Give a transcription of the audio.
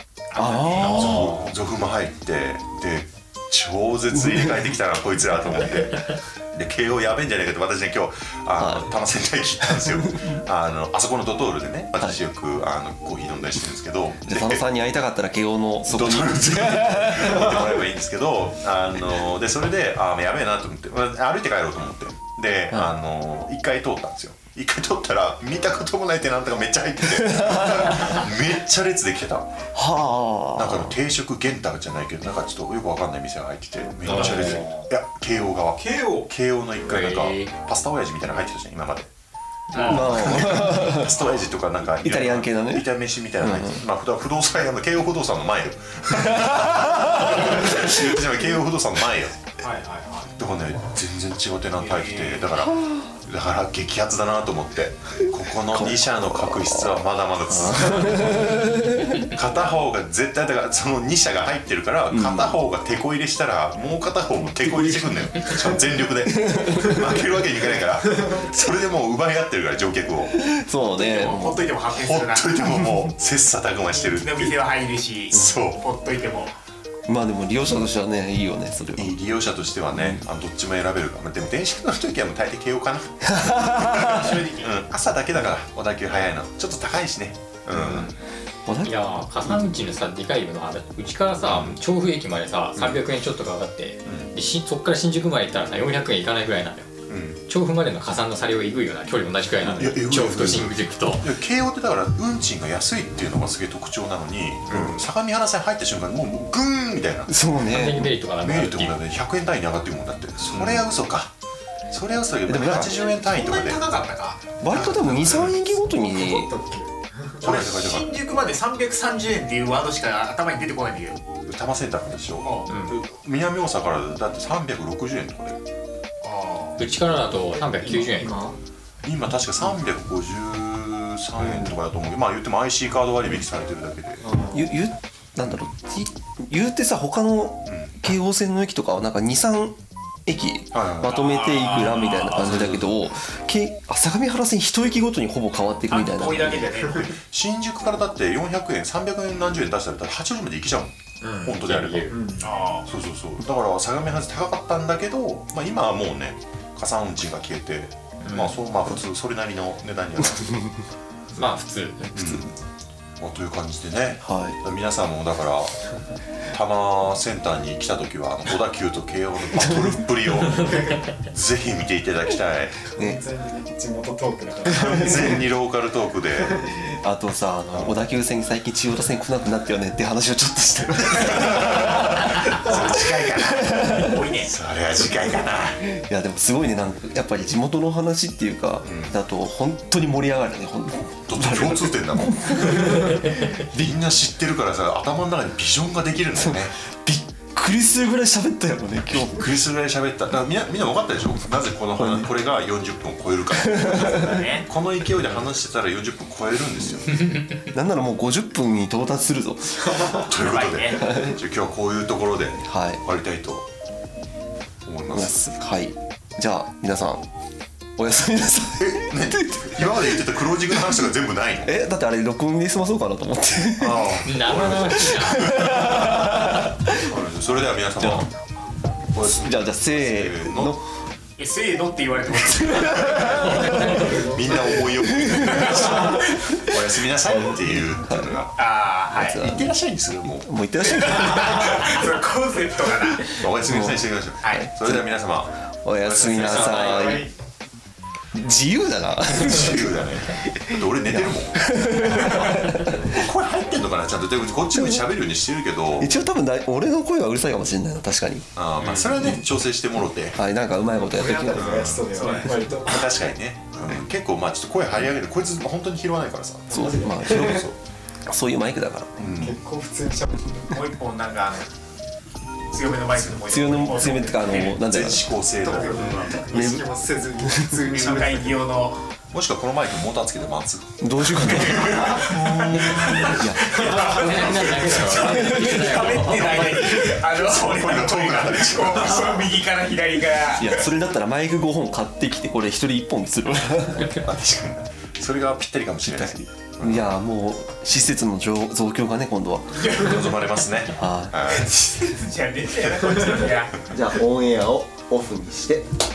あゾフゾフも入ってで超絶入れ替えてきたなこいつらと思 ってで慶応やべえんじゃないかって私ね今日あの多摩仙台駅行ったん ですよあのあそこのドトールでね私よく、あのコーヒー飲んだりしてるんですけどあじゃあ佐野さんに会いたかったら慶応のそこドにトール で行ってもらえばいいんですけどあのでそれであやべえなと思ってまあ歩いて帰ろうと思ってで、あの一回通ったんですよ一回通ったら見たこともないテナントがめっちゃ入ってて めっちゃ列できてたなんかはの定食玄太じゃないけどなんかちょっとよくわかんない店が入っててめっちゃ列いや慶応側慶応慶応の一回なんかへーパスタ親父みたいなの入ってたじゃん今まであまあパスタ親父とかなんか イタリアン系だね炒め飯みたいなの入っててまあ普段不動産屋の慶応不動産の 前よ 言ってしまえば慶応不動産の前よはいはいはいでもね全然違うテナント入っててだからだから激アツだなと思ってここの2社の確執はまだまだ続 く片方が絶対だからその2社が入ってるから片方が手こ入れしたらもう片方も手こ入れしてくんだよしかも全力で負けるわけにいかないからそれでもう奪い合ってるから乗客をほっそうねほっといても発見するなといてももう切磋琢磨してるってでいう店は入るしそうほっといてもまあでも利用者としてはねいいよねそれはいい利用者としてはね、あのどっちも選べるからまあでも電車乗る時はもう大抵慶応かな正直、うん、朝だけだから小田急早いのちょっと高いしねうん小田い急やー笠道のさでかいのあれうちからさ調布駅までさ300円ちょっとかかって、でしそっから新宿まで行ったらさ400円いかないぐらいなんだようん調布までの加算の差量えぐいよな距離同じくらいなんだよいやえぐい調布と新宿とで慶応ってだから運賃が安いっていうのがすげえ特徴なのに、うん相模原線入った瞬間にもうもうグーンみたいなそう完全にねメリットがなくメなーるルっとていかうがね100円単位に上がってるもんだってそれは嘘か、それは嘘だけどでもなんか80円単位とこんかなにで高かったか割とでも23駅ごとに思ったっけ高い高い高俺い新宿まで330円っていうワードしか頭に出てこないんだけど多摩センターでしょ、あで南大阪からだって360円とかであうちからだと390円今今確か353円とかだと思うけど、まあ言っても IC カード割引されてるだけで、ゆゆなんだろうい言うてさ他の京王線の駅とかはなんか23駅はいはいまとめていくらみたいな感じだけどけあ相模原線一駅ごとにほぼ変わっていくみたいなこいだけじゃねえ新宿からだって400円300円何十円出したら多分八王子まで行けちゃうもん、本当であればいけるあそうそうそうだから相模原高かったんだけど、まあ、今はもうね加算運賃が消えて、まあそうまあ普通それなりの値段にはなるまあ普通まあという感じでね、は皆さんもだから多摩センターに来た時はあの小田急と慶応のバトルっぷりをぜひ見ていただきたいね全然地元トークだから完全にローカルトークであとさあの小田急線最近千代田線来なくなったよねって話をちょっとしたあ近いから多いねあれは次回かないやでもすごいねなんかやっぱり地元の話っていうか、だと本当に盛り上がるねほんとだって共通点だ もんみんな知ってるからさ頭の中にビジョンができるんだよねびっくりするぐらい喋ったよね今日クリスぐらい喋っただからみんなみんな分かったでしょなぜこの話、これが40分を超える かねこの勢いで話してたら40分超えるんですよ なんならもう50分に到達するぞということで、や じゃあ今日はこういうところではい終わりたいと思いまいますすはいじゃあ皆さんおやすみなさい今まで言ってたクロージングの話とか全部ないのえだってあれ録音で済まそうかなと思ってあ生々しいなあそれでは皆様おやすみ じゃあじゃあせーのえせーのって言われてもみんな思いよくおやすみなさいっていうのがああはいいってらっしゃいにするもうもういってらっ しゃいそれコンセプトかなおやすみなさいにしていきましょう、はいそれでは皆様おやすみなさい自由だな 自由だねだって俺寝て るもん声入ってんのかなちゃんとでもこっちも喋るようにしてるけど一応多分だい俺の声はうるさいかもしれないな確かにあーまあそれはね調整してもろてはいなんかうまいことやってき親ただり増 やしそうだよね割と確かにね、うん結構まあちょっと声張り上げるこいつ本当に拾わないからさそうまあ広くそういうマイクだから結構普通に喋ってるもう一本なんかあの強めのバイクでもう一強本め強めってかあのなんだ全ろう指向性の意識もせずに普通に目喋のってる会議用のもしくはこのマイクモーターつけて待つなどうしようかないやななな 喋ってる間にあのそれが遠くなるでしょ右から左からいやそれだったらマイク5本買ってきてこれ一人1本にするあ確かにそれがぴったりかもしれない いやもう施設の増増強がね今度は望まれますねははいじゃねえんだよなこいつの部屋いじゃあオンエアをオフにして